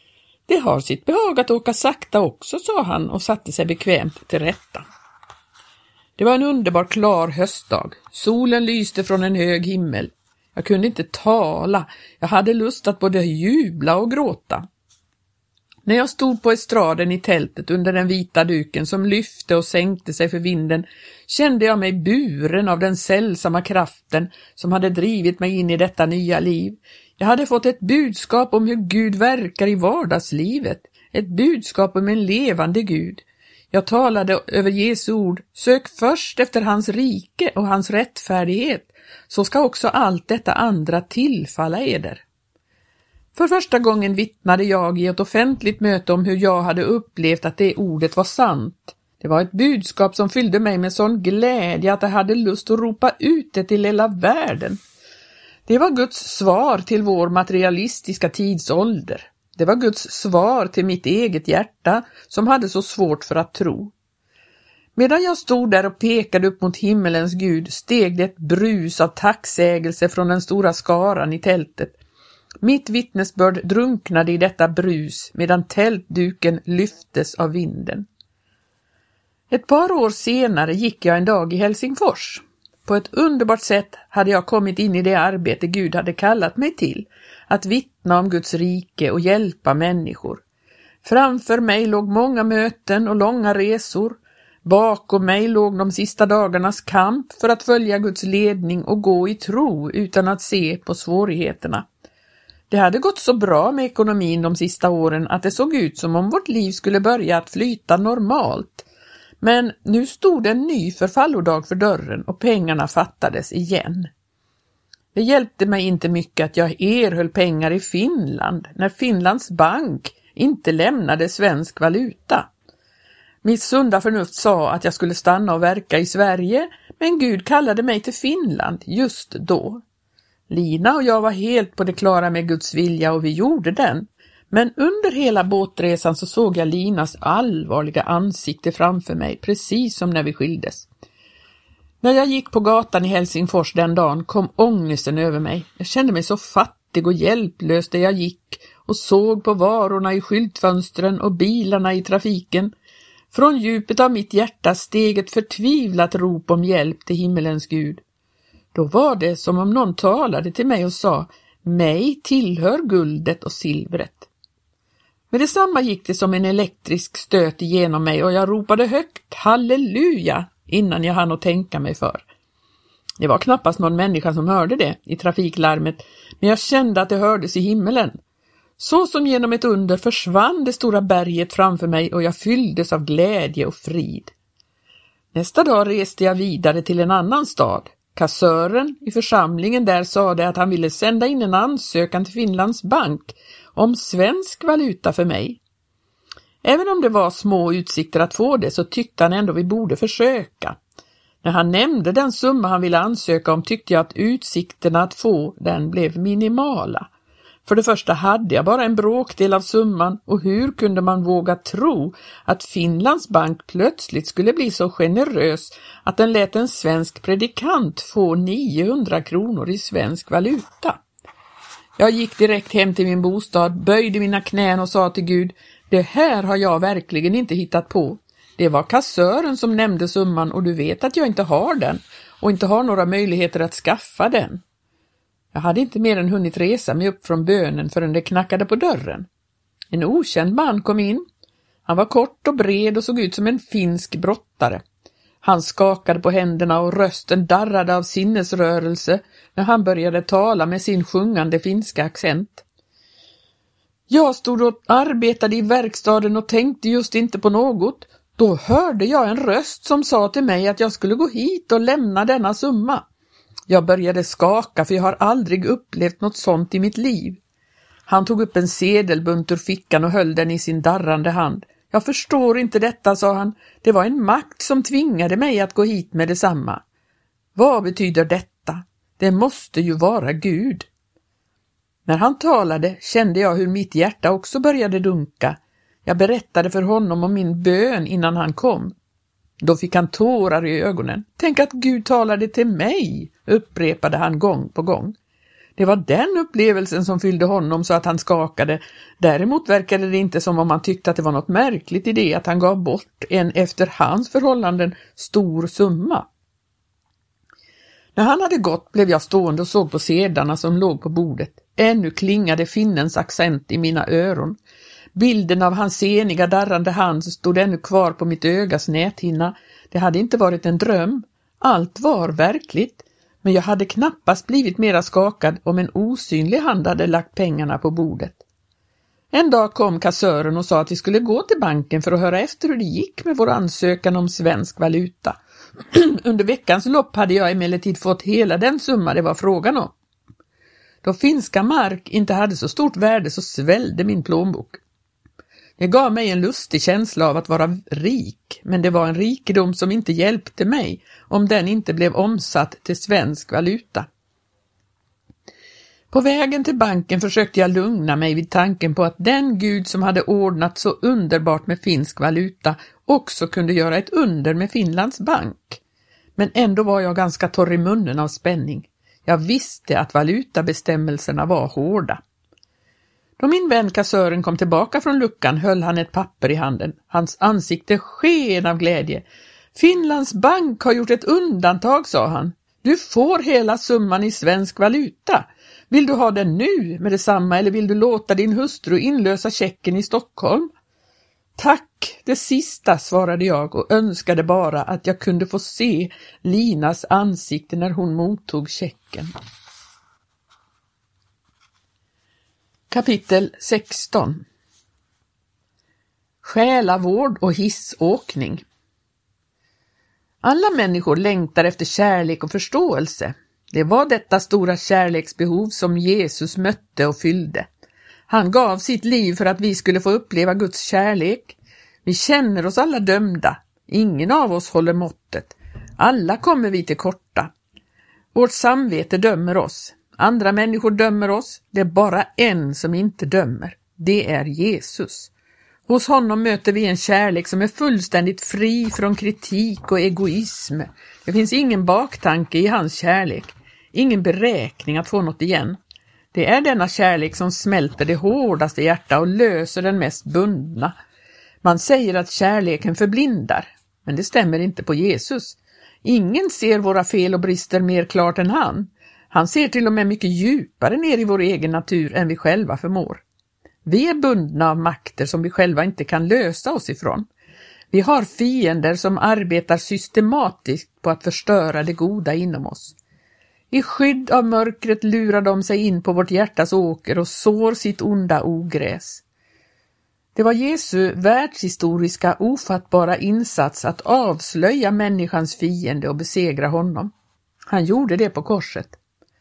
Det har sitt behag att åka sakta också, sa han och satte sig bekvämt till rätta. Det var en underbar klar höstdag. Solen lyste från en hög himmel. Jag kunde inte tala. Jag hade lust att både jubla och gråta. När jag stod på estraden i tältet under den vita duken som lyfte och sänkte sig för vinden kände jag mig buren av den sällsamma kraften som hade drivit mig in i detta nya liv. Jag hade fått ett budskap om hur Gud verkar i vardagslivet, ett budskap om en levande Gud. Jag talade över Jesu ord, sök först efter hans rike och hans rättfärdighet, så ska också allt detta andra tillfalla eder. För första gången vittnade jag i ett offentligt möte om hur jag hade upplevt att det ordet var sant. Det var ett budskap som fyllde mig med sån glädje att jag hade lust att ropa ut det till hela världen. Det var Guds svar till vår materialistiska tidsålder. Det var Guds svar till mitt eget hjärta som hade så svårt för att tro. Medan jag stod där och pekade upp mot himmelens Gud steg det ett brus av tacksägelse från den stora skaran i tältet. Mitt vittnesbörd drunknade i detta brus medan tältduken lyftes av vinden. Ett par år senare gick jag en dag i Helsingfors. På ett underbart sätt hade jag kommit in i det arbete Gud hade kallat mig till, att vittna om Guds rike och hjälpa människor. Framför mig låg många möten och långa resor. Bakom mig låg de sista dagarnas kamp för att följa Guds ledning och gå i tro utan att se på svårigheterna. Det hade gått så bra med ekonomin de sista åren att det såg ut som om vårt liv skulle börja att flyta normalt. Men nu stod en ny förfallodag för dörren och pengarna fattades igen. Det hjälpte mig inte mycket att jag erhöll pengar i Finland när Finlands bank inte lämnade svensk valuta. Mitt sunda förnuft sa att jag skulle stanna och verka i Sverige, men Gud kallade mig till Finland just då. Lina och jag var helt på det klara med Guds vilja och vi gjorde den. Men under hela båtresan så såg jag Linas allvarliga ansikte framför mig, precis som när vi skildes. När jag gick på gatan i Helsingfors den dagen kom ångesten över mig. Jag kände mig så fattig och hjälplös där jag gick och såg på varorna i skyltfönstren och bilarna i trafiken. Från djupet av mitt hjärta steg ett förtvivlat rop om hjälp till himmelens Gud. Då var det som om någon talade till mig och sa mig tillhör guldet och silvret. Med detsamma gick det som en elektrisk stöt igenom mig och jag ropade högt halleluja innan jag hann att tänka mig för. Det var knappast någon människa som hörde det i trafiklarmet, men jag kände att det hördes i himmelen. Så som genom ett under försvann det stora berget framför mig och jag fylldes av glädje och frid. Nästa dag reste jag vidare till en annan stad. Kassören i församlingen där sade att han ville sända in en ansökan till Finlands bank om svensk valuta för mig. Även om det var små utsikter att få det så tyckte han ändå vi borde försöka. När han nämnde den summa han ville ansöka om tyckte jag att utsikterna att få den blev minimala. För det första hade jag bara en bråkdel av summan och hur kunde man våga tro att Finlands bank plötsligt skulle bli så generös att den lät en svensk predikant få 900 kronor i svensk valuta? Jag gick direkt hem till min bostad, böjde mina knän och sa till Gud, det här har jag verkligen inte hittat på. Det var kassören som nämnde summan och du vet att jag inte har den och inte har några möjligheter att skaffa den. Jag hade inte mer än hunnit resa mig upp från bönen förrän det knackade på dörren. En okänd man kom in. Han var kort och bred och såg ut som en finsk brottare. Han skakade på händerna och rösten darrade av sinnesrörelse när han började tala med sin sjungande finska accent. Jag stod och arbetade i verkstaden och tänkte just inte på något. Då hörde jag en röst som sa till mig att jag skulle gå hit och lämna denna summa. Jag började skaka för jag har aldrig upplevt något sånt i mitt liv. Han tog upp en sedelbunt ur fickan och höll den i sin darrande hand. Jag förstår inte detta, sa han. Det var en makt som tvingade mig att gå hit med detsamma. Vad betyder detta? Det måste ju vara Gud. När han talade kände jag hur mitt hjärta också började dunka. Jag berättade för honom om min bön innan han kom. Då fick han tårar i ögonen. Tänk att Gud talade till mig, upprepade han gång på gång. Det var den upplevelsen som fyllde honom så att han skakade. Däremot verkade det inte som om han tyckte att det var något märkligt i det att han gav bort en efter hans förhållanden stor summa. När han hade gått blev jag stående och såg på sedlarna som låg på bordet. Ännu klingade finnens accent i mina öron. Bilden av hans seniga darrande hand stod ännu kvar på mitt ögas näthinna. Det hade inte varit en dröm. Allt var verkligt. Men jag hade knappast blivit mera skakad om en osynlig hand hade lagt pengarna på bordet. En dag kom kassören och sa att vi skulle gå till banken för att höra efter hur det gick med vår ansökan om svensk valuta. Under veckans lopp hade jag emellertid fått hela den summa det var frågan om. Då finska mark inte hade så stort värde så svällde min plånbok. Det gav mig en lustig känsla av att vara rik, men det var en rikedom som inte hjälpte mig om den inte blev omsatt till svensk valuta. På vägen till banken försökte jag lugna mig vid tanken på att den gud som hade ordnat så underbart med finsk valuta också kunde göra ett under med Finlands bank. Men ändå var jag ganska torr i munnen av spänning. Jag visste att valutabestämmelserna var hårda. Då min vän kassören kom tillbaka från luckan höll han ett papper i handen. Hans ansikte sken av glädje. Finlands bank har gjort ett undantag, sa han. Du får hela summan i svensk valuta. Vill du ha den nu med detsamma eller vill du låta din hustru inlösa checken i Stockholm? Tack, det sista, svarade jag och önskade bara att jag kunde få se Linas ansikte när hon mottog checken. Kapitel 16 Själavård och hissåkning Alla människor längtar efter kärlek och förståelse. Det var detta stora kärleksbehov som Jesus mötte och fyllde. Han gav sitt liv för att vi skulle få uppleva Guds kärlek. Vi känner oss alla dömda. Ingen av oss håller måttet. Alla kommer vi till korta. Vårt samvete dömer oss. Andra människor dömer oss. Det är bara en som inte dömer. Det är Jesus. Hos honom möter vi en kärlek som är fullständigt fri från kritik och egoism. Det finns ingen baktanke i hans kärlek, ingen beräkning att få något igen. Det är denna kärlek som smälter det hårdaste hjärta och löser den mest bundna. Man säger att kärleken förblindar, men det stämmer inte på Jesus. Ingen ser våra fel och brister mer klart än han. Han ser till och med mycket djupare ner i vår egen natur än vi själva förmår. Vi är bundna av makter som vi själva inte kan lösa oss ifrån. Vi har fiender som arbetar systematiskt på att förstöra det goda inom oss. I skydd av mörkret lurar de sig in på vårt hjärtas åker och sår sitt onda ogräs. Det var Jesu världshistoriska ofattbara insats att avslöja människans fiende och besegra honom. Han gjorde det på korset.